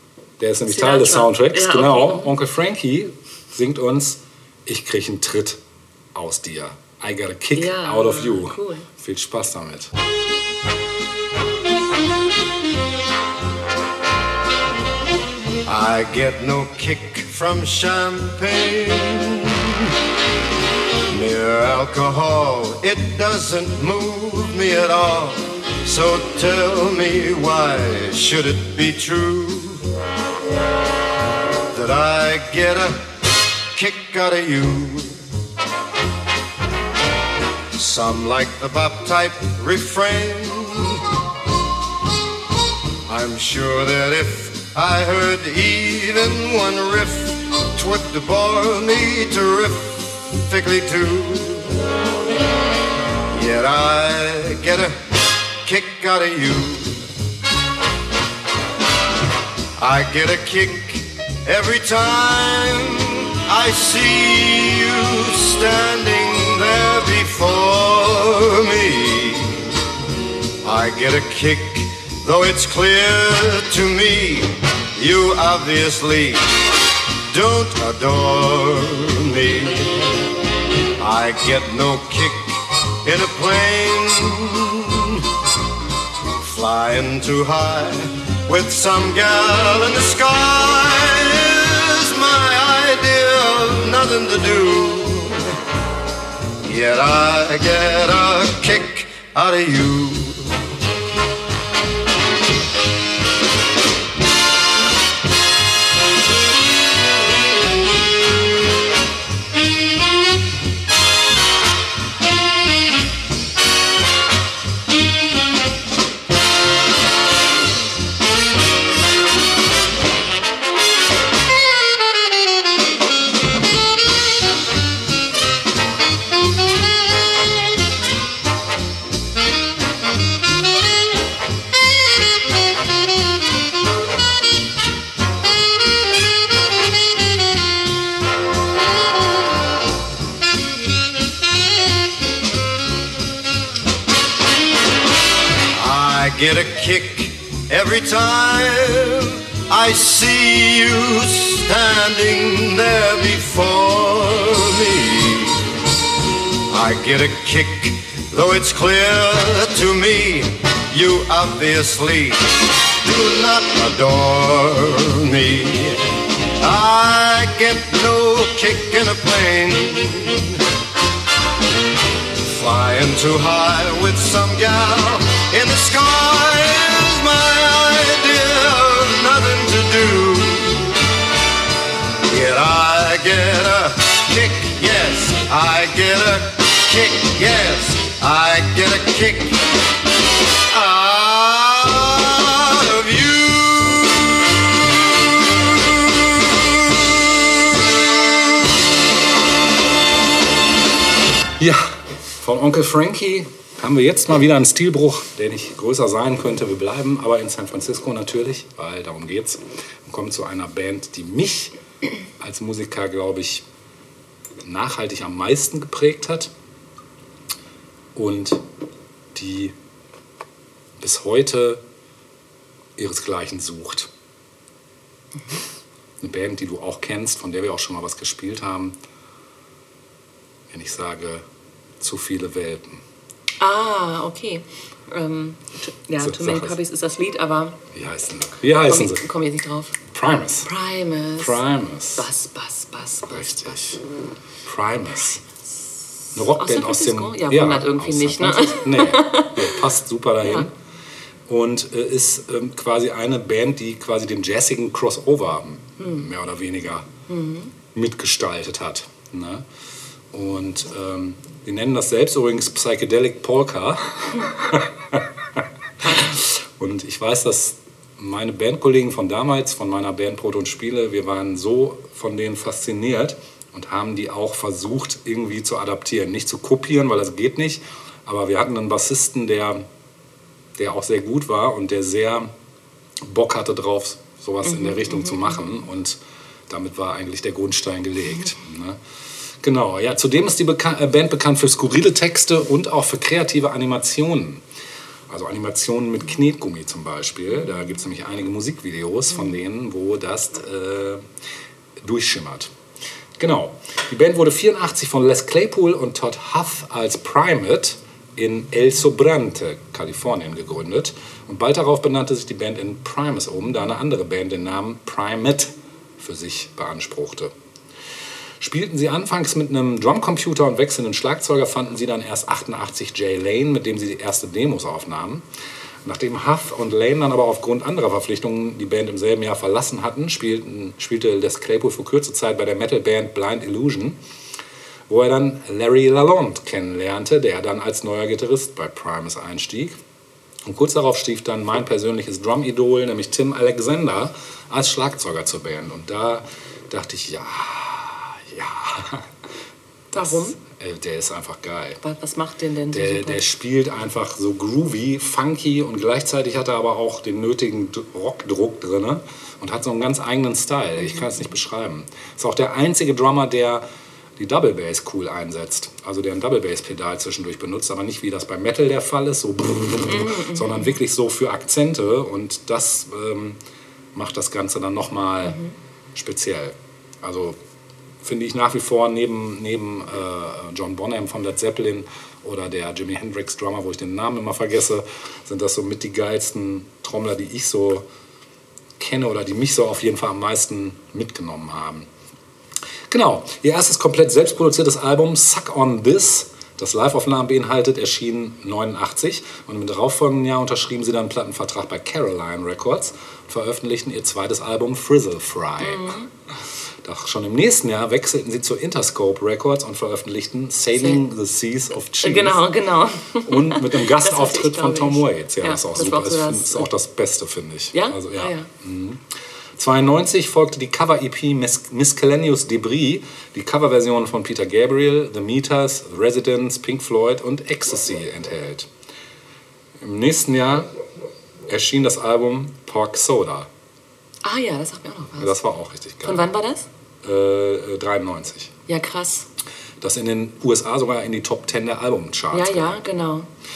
Der ist nämlich Teil des. Soundtracks. Ja, genau, okay. Onkel Frankie singt uns Ich krieg einen Tritt aus dir. I got a kick Ja, out of you. cool. Viel Spaß damit. I get no kick from champagne. Mere alcohol, it doesn't move me at all. So tell me why should it be true that I get a kick out of you? Some like the bop type refrain. I'm sure that if I heard even one riff, twould bore me terrifically too. Yet I get a kick out of you. I get a kick every time I see you standing there before me. I get a kick, though it's clear to me you obviously don't adore me. I get no kick in a plane flying too high with some gal in the sky is my idea of nothing to do. Yet I get a kick out of you. Time I see you standing there before me. I get a kick, though it's clear to me you obviously do not adore me. I get no kick in a plane Flying too high with some gal I get a kick, yes, I get a kick out of you. Ja, von Onkel Frankie haben wir jetzt mal wieder einen Stilbruch, der nicht größer sein könnte. Wir bleiben aber in San Francisco natürlich, weil darum geht's. Und kommen zu einer Band, die mich als Musiker, glaube ich, nachhaltig am meisten geprägt hat und die bis heute ihresgleichen sucht. Eine Band, die du auch kennst, von der wir auch schon mal was gespielt haben. Wenn ich sage, zu viele Welpen. Ah, okay. Ähm, ja, So, Too Many sag es. Puppies ist das Lied, aber Wie heißen? Wie heißen komme sie? ich, komm jetzt nicht drauf. Primus. Primus. Primus. Bass, Bass, Bass, Bass. Richtig. Primus. Eine Rockband Aus aus, dem. Francisco? Ja, wundert irgendwie nicht, ne? Nee, nee, passt super dahin. Ja. Und äh, ist ähm, quasi eine Band, die quasi den jazzigen Crossover Hm. mehr oder weniger mitgestaltet hat. Ne? Und ähm, Die nennen das selbst übrigens Psychedelic Polka. Und ich weiß, dass meine Bandkollegen von damals, von meiner Band Proton Spiele, wir waren so von denen fasziniert und haben die auch versucht irgendwie zu adaptieren. Nicht zu kopieren, weil das geht nicht, aber wir hatten einen Bassisten, der, der auch sehr gut war und der sehr Bock hatte drauf, sowas in der Richtung zu machen und damit war eigentlich der Grundstein gelegt. Ne? Genau, ja, zudem ist die Beka äh, Band bekannt für skurrile Texte und auch für kreative Animationen. Also Animationen mit Knetgummi zum Beispiel. Da gibt es nämlich einige Musikvideos von denen, wo das äh, durchschimmert. Genau. Die Band wurde 84 von Les Claypool und Todd Huff als Primate in El Sobrante, Kalifornien, gegründet. Und bald darauf benannte sich die Band in Primus um, da eine andere Band den Namen Primate für sich beanspruchte. Spielten sie anfangs mit einem Drumcomputer und wechselnden Schlagzeuger, fanden sie dann erst 88 Jay Lane, mit dem sie die erste Demos aufnahmen. Nachdem Huff und Lane dann aber aufgrund anderer Verpflichtungen die Band im selben Jahr verlassen hatten, spielten, spielte Les Claypool für kurze Zeit bei der Metalband Blind Illusion, wo er dann Larry Lalonde kennenlernte, der dann als neuer Gitarrist bei Primus einstieg. Und kurz darauf stieg dann mein persönliches Drum-Idol, nämlich Tim Alexander, als Schlagzeuger zur Band. Und da dachte ich, ja, ja. Das, Warum? äh, Der ist einfach geil. Was, was macht den denn Der, der spielt einfach so groovy, funky und gleichzeitig hat er aber auch den nötigen Rockdruck drin und hat so einen ganz eigenen Style. Ich kann es nicht beschreiben. Ist auch der einzige Drummer, der die Double Bass cool einsetzt. Also der ein Double Bass Pedal zwischendurch benutzt, aber nicht wie das beim Metal der Fall ist, so sondern wirklich so für Akzente und das ähm, macht das Ganze dann nochmal speziell. Also finde ich nach wie vor neben, neben äh, John Bonham von Led Zeppelin oder der Jimi Hendrix Drummer, wo ich den Namen immer vergesse, sind das so mit die geilsten Trommler, die ich so kenne oder die mich so auf jeden Fall am meisten mitgenommen haben. Genau, ihr erstes komplett selbstproduziertes Album Suck on This, das Live-Aufnahmen beinhaltet, erschien 89 und im darauffolgenden Jahr unterschrieben sie dann einen Plattenvertrag bei Caroline Records und veröffentlichten ihr zweites Album Frizzle Fry. Doch schon im nächsten Jahr wechselten sie zu Interscope Records und veröffentlichten Sailing the Seas of Cheese. Genau, genau. Und mit einem Gastauftritt von Tom ich. Waits. Ja, Ja, das ist auch das super. Das ist auch das Beste, finde ich. Ja? Also, ja. Ah, ja. 92 folgte die Cover-EP Mis Miscellaneous Debris, die Coverversion von Peter Gabriel, The Meters, The Residents, Pink Floyd und Ecstasy enthält. Im nächsten Jahr erschien das Album Pork Soda. Ah ja, das sagt mir auch noch was. Das war auch richtig geil. Von wann war das? Äh, äh, 93. Ja, krass. Das in den USA sogar in die Top 10 der Albumcharts. Ja, ja, genau.